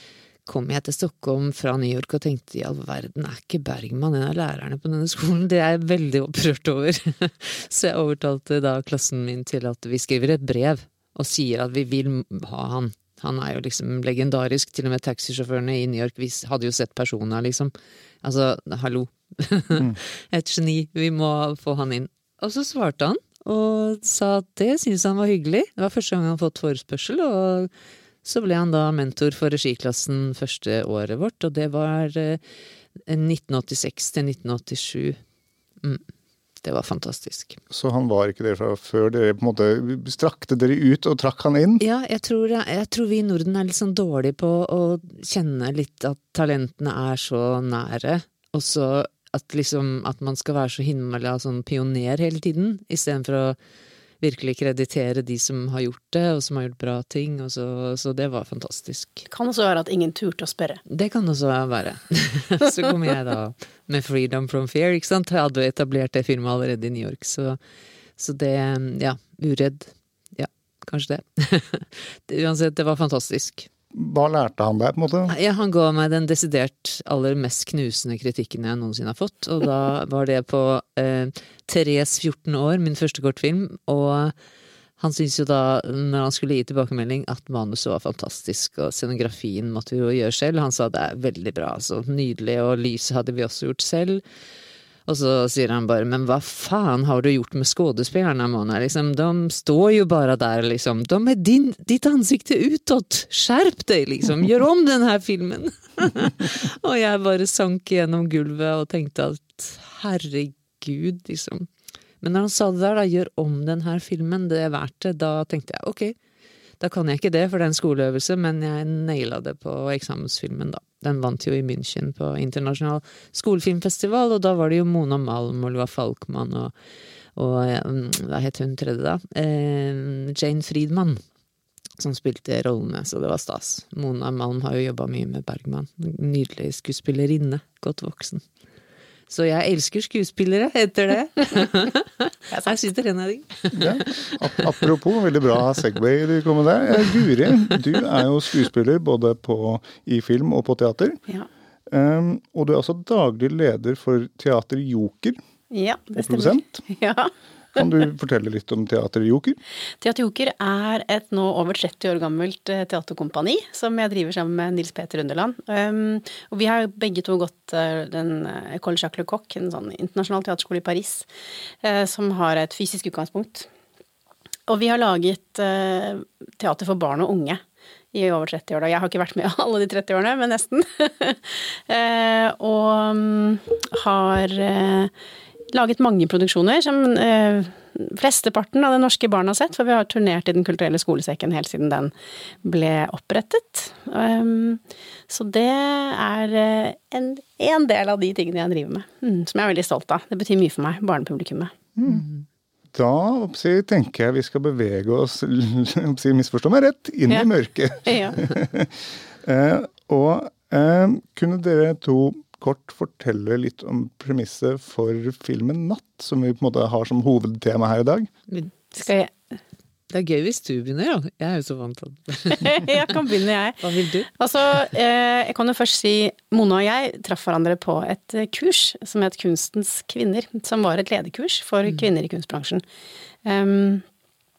kom jeg til Stockholm fra New York og tenkte i all verden, er ikke Bergman en av lærerne på denne skolen? Det er jeg veldig opprørt over. så jeg overtalte da klassen min til at vi skriver et brev og sier at vi vil ha han. Han er jo liksom legendarisk. Til og med taxisjåførene i New York vi hadde jo sett personer, liksom. Altså, hallo. Et geni. Vi må få han inn. Og så svarte han, og sa at det syntes han var hyggelig. Det var første gang han hadde fått forespørsel, og så ble han da mentor for regiklassen første året vårt, og det var eh, 1986 til 1987. Mm. Det var fantastisk. Så han var ikke der fra før dere på en måte strakte dere ut og trakk han inn? Ja, jeg tror, jeg tror vi i Norden er litt sånn dårlige på å kjenne litt at talentene er så nære, og så at liksom at man skal være så himla sånn pioner hele tiden, istedenfor å virkelig kreditere de som har gjort det, og som har gjort bra ting, og så, så det var fantastisk. Det Kan også være at ingen turte å spørre. Det kan også være. så kom jeg da med 'Freedom from Fear', ikke sant. Jeg hadde etablert det firmaet allerede i New York, så, så det Ja, uredd. Ja, kanskje det. det. Uansett, det var fantastisk. Hva lærte han deg, på en måte? Ja, han ga meg den desidert aller mest knusende kritikken jeg noensinne har fått. Og da var det på eh, Therese 14 år, min første kortfilm. Og han syntes jo da, når han skulle gi tilbakemelding, at manuset var fantastisk, og scenografien måtte vi jo gjøre selv. Han sa det er veldig bra, altså. Nydelig, og lyset hadde vi også gjort selv. Og så sier han bare 'men hva faen har du gjort med skuespillerne, Mona', liksom, de står jo bare der, liksom, de er din, ditt ansikte utad! skjerp deg, liksom, gjør om den her filmen! og jeg bare sank gjennom gulvet og tenkte at herregud, liksom. Men når han sa det der, da, gjør om den her filmen, det er verdt det, da tenkte jeg ok, da kan jeg ikke det, for det er en skoleøvelse, men jeg naila det på eksamensfilmen, da. Den vant jo i München på internasjonal skolefilmfestival, og da var det jo Mona Malm og Lua Falkmann og, og hva het hun tredje, da? Eh, Jane Friedman. Som spilte rollene, så det var stas. Mona Malm har jo jobba mye med Bergman. Nydelig skuespillerinne. Godt voksen. Så jeg elsker skuespillere etter det. Her sitter en av de. ja. Apropos, veldig bra Segway du kom med der. Guri, du er jo skuespiller både på, i film og på teater. Ja. Um, og du er også daglig leder for Teater Joker. Ja, det stemmer. og produsent. Ja. Kan du fortelle litt om Teater Joker? Teater Joker er et nå over 30 år gammelt eh, teaterkompani som jeg driver sammen med Nils Peter Underland. Um, og vi har begge to gått uh, den École Jacques Le Coq, en sånn internasjonal teaterskole i Paris, uh, som har et fysisk utgangspunkt. Og vi har laget uh, teater for barn og unge i over 30 år. Da. Jeg har ikke vært med alle de 30 årene, men nesten. og um, har laget mange produksjoner som eh, flesteparten av det norske barn har sett, for vi har turnert i Den kulturelle skolesekken helt siden den ble opprettet. Um, så det er eh, en, en, del av de tingene jeg driver med, mm, som jeg er veldig stolt av. Det betyr mye for meg, barnepublikummet. Mm. Da oppsi, tenker jeg vi skal bevege oss, oppsi, misforstå meg rett, inn ja. i mørket. Ja. eh, og eh, kunne dere to kort fortelle litt om premisset for filmen 'Natt', som vi på en måte har som hovedtema her i dag? Skal jeg det er gøy hvis du begynner, da. Jeg er jo så vant til det. jeg kan begynne, jeg. Hva vil du? Altså, eh, jeg kan jo først si Mona og jeg traff hverandre på et kurs som het Kunstens kvinner. Som var et lederkurs for mm. kvinner i kunstbransjen. Um,